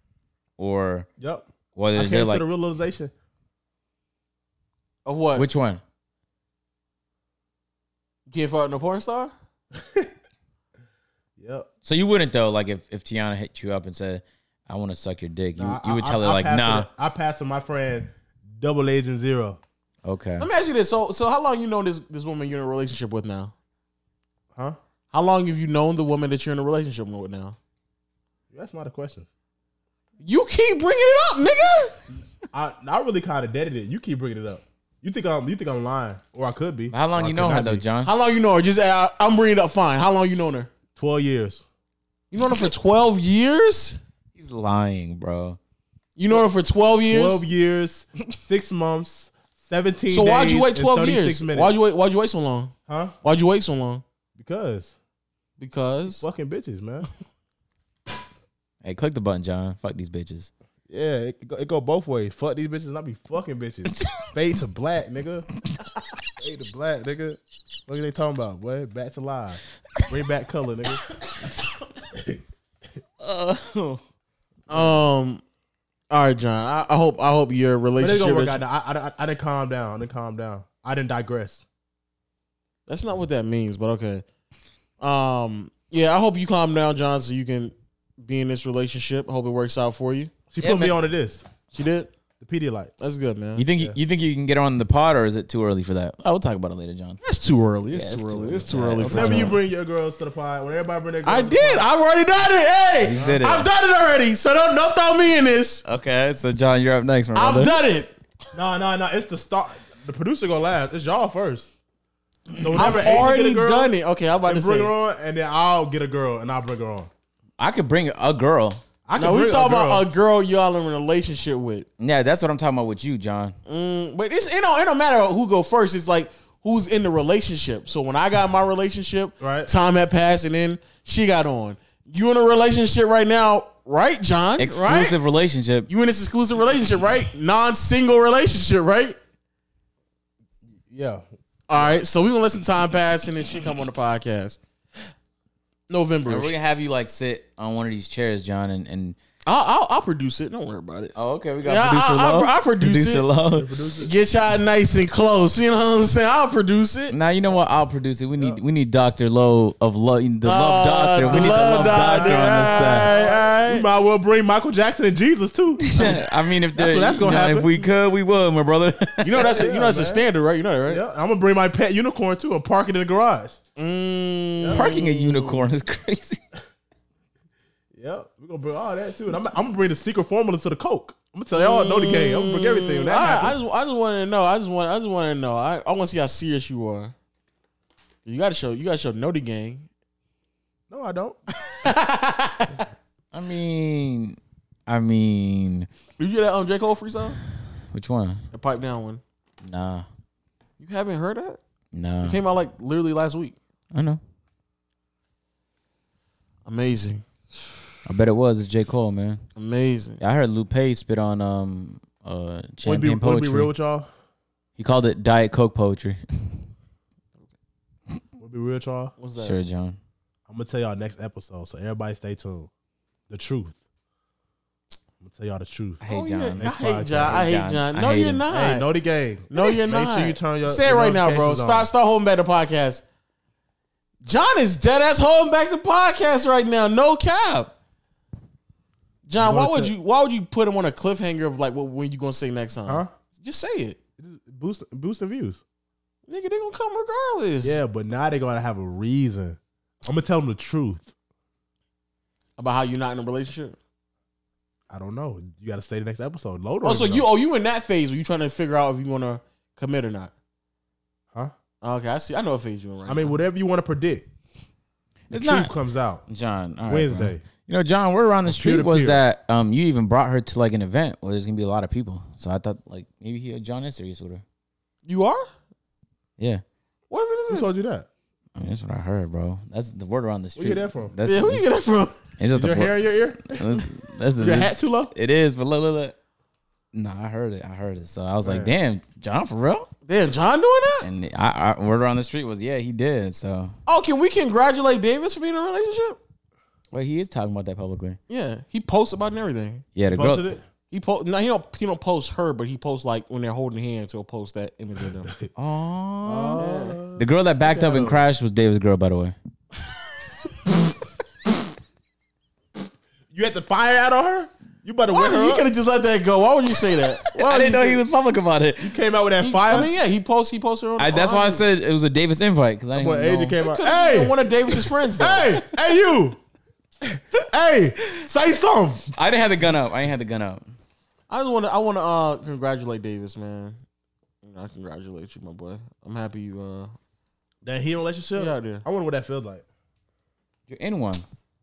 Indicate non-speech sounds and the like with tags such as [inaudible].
or Yep. I whether came they're to like the realization. Of what? which one? Can't fuck no porn star? Yep. So you wouldn't though, like if, if Tiana hit you up and said, "I want to suck your dick," you Nah, you would I- tell I- her I like, passed "Nah, it. I passed to my friend double A's and zero. okay." Let me ask you this. So, so how long you know this this woman you're in a relationship with now? Huh? How long have you known the woman that you're in a relationship with now? That's not a question. You keep bringing it up, nigga. I I really kind of deaded it. You keep bringing it up. You think I'm you think I'm lying, or I could be. How long Or I you could know her not though, be. John? How long you know her? Just I, I'm bringing it up. Fine. How long you known her? Twelve years. You known her for 12 years. He's lying, bro. You known her for 12 years. Twelve [laughs] years, six months, seventeen. so why'd you days, wait and 12 36 years? Minutes. Why'd you wait? Why'd you wait so long? Huh? Why'd you wait so long? Because Because fucking bitches, man. Hey, click the button, John. Fuck these bitches. Yeah, it, go- it go both ways. Fuck these bitches, and I be [laughs] fucking bitches. Fade to black, nigga. Fade to black, nigga. What are they talking about, boy? Back to live. Bring back [laughs] color, nigga. um, all right, John. I, I hope I hope your But it's relationship. gonna work that out. I, I, I, I didn't calm down. I didn't calm down. I didn't digress. you- that's not what that means, but okay. Um, yeah, I hope you calm down, John, so you can be in this relationship. I hope it works out for you. She Yeah, put me man. on to this. She did. The Pedialyte. That's good, man. You think you, you think you can get her on the pod, or is it too early for that? I will talk about it later, John. That's too early. It's Yeah, too it's too early. early. It's too early. Yeah, for okay. Whenever you John. bring your girls to the pod, when everybody bring their girls, I to the did. I've already done it. Hey, You did it. I've done it already. So don't don't throw me in this. Okay, so John, you're up next, my brother. I've done it. No, no, no. It's the start. The producer gonna last. It's y'all first. So I've whenever already done it. Okay, I'm about to And bring her say. on, and then I'll get a girl, and I'll bring her on. I could bring a girl. I No, we bring a talking girl. about a girl y'all in a relationship with. Yeah, that's what I'm talking about with you, John. Mm, but it's it don't it don't matter who go first. It's like who's in the relationship. So when I got my relationship, Right. time had passed, and then she got on. You in a relationship right now, right, John? Exclusive Right? relationship. You in this exclusive relationship, right? Non-single relationship, right? yeah. All right. So we gonna let some time pass, and then she come on the podcast. November. We're I'll, gonna have you like sit on one of these chairs, John, and, and I'll I'll produce it. Don't worry about it. oh, okay, we got Yeah, producer I- I- love. I produce producer it. love. Get y'all nice and close. You know what I'm saying? I'll produce it. Now you know what? I'll produce it. We need we need Doctor Low of Love, the Love Oh, Doctor. We need Love the Love Doctor, on this side. All right, all We right. might well bring Michael Jackson and [laughs] Jesus too. [laughs] I mean, if there, what that's you gonna know, happen. if we could, we would, my [laughs] brother. You know that's a, you know that's a man. standard, right? You know that, right? yeah, I'm gonna bring my pet unicorn too and park it in the garage. [laughs] Mm, Parking a unicorn is crazy. [laughs] Yep, we're gonna bring all that too, and I'm, I'm gonna bring the secret formula to the Coke. I'm gonna tell y'all know the game. I'm gonna bring everything. when That I, I happens. just I just want to know. I just want I just want to know. I, I want to see how serious you are. You gotta show you gotta show know the gang. no, I don't. I mean, I mean, Did you hear that um J Cole free song? which one? The pipe down one. Nah, You haven't heard that? nah. It came out like literally last week. I know. Amazing, I bet it was. It's J Cole, man. amazing. I heard Lupe spit on um uh Wanna be, champagne wanna be poetry. real with y'all. he called it Diet Coke poetry. [laughs] Wanna be real with y'all. What's that? sure, John. I'm gonna tell y'all next episode, so everybody stay tuned. The truth. I'm gonna tell y'all the truth. I Oh, hate yeah. John. I Next hate podcast. John. I hate John. John. I No, hate you're him. Hey, not. know the game. No, you're Make not. sure you turn your Say it your right now, bro. notifications on. Stop, stop holding back the podcast. John is dead ass holding back the podcast right now. No cap. John, why wanted would to- you why would you put him on a cliffhanger of like what when you gonna say next time? Huh? Just say it. Boost boost the views. Nigga, they gonna come regardless. Yeah, but now they're gonna have a reason. I'm gonna tell them the truth. About how you're not in a relationship. I don't know. You gotta stay the next episode. Load. Oh, so you oh you in that phase where you trying to figure out if you wanna commit or not. huh? Okay, I see. I know what phase you're in right I mean, now. whatever you want to predict. The It's truth not- comes out John. all right, bro. Wednesday. You know, John, word around the peer street to was peer. that um, you even brought her to like an event where there's gonna be a lot of people. So I thought like maybe he John is serious with her. you are? Yeah, What if it Who is? told you that? I mean that's what I heard, bro. That's the word around the street. you get that from? That's Yeah, who you get that from? it's Is just your a hair word. in your ear? [laughs] That's, that's Your it's- hat too low? It is, but look, look, look. Nah, I heard it. I heard it. So I was like, damn, John, for real? Damn, John doing that? And I, I word around the street was, yeah, he did. So, Oh, can we congratulate Davis for being in a relationship? well, he is talking about that publicly. Yeah. He posts about it and everything. Yeah, the Posted girl. it. He post no, he don't he don't post her, but he posts like when they're holding hands, he'll post that image [laughs] of them. Aww. Oh. Oh. The girl that backed up and crashed was David's girl, by the way. You had to fire out on her. You better Why win would- her. you up? could have just let that go. Why would you [laughs] say that? Why I would didn't you know say he was public about it. came out with that that? He- fire. I mean, yeah, he posts he posted on. I, that's why I said it was a Davis invite because I didn't when even know. AJ came out. could have Hey, one of Davis's friends. Though. [laughs] hey, hey, you. hey, say something. I didn't have the gun up. I didn't have the gun up. I just want to I want to uh, congratulate Davis, man. You know, I congratulate you, my boy. I'm happy you uh That healing relationship. Yeah, I did. I wonder what that feels like. You're in one. [laughs]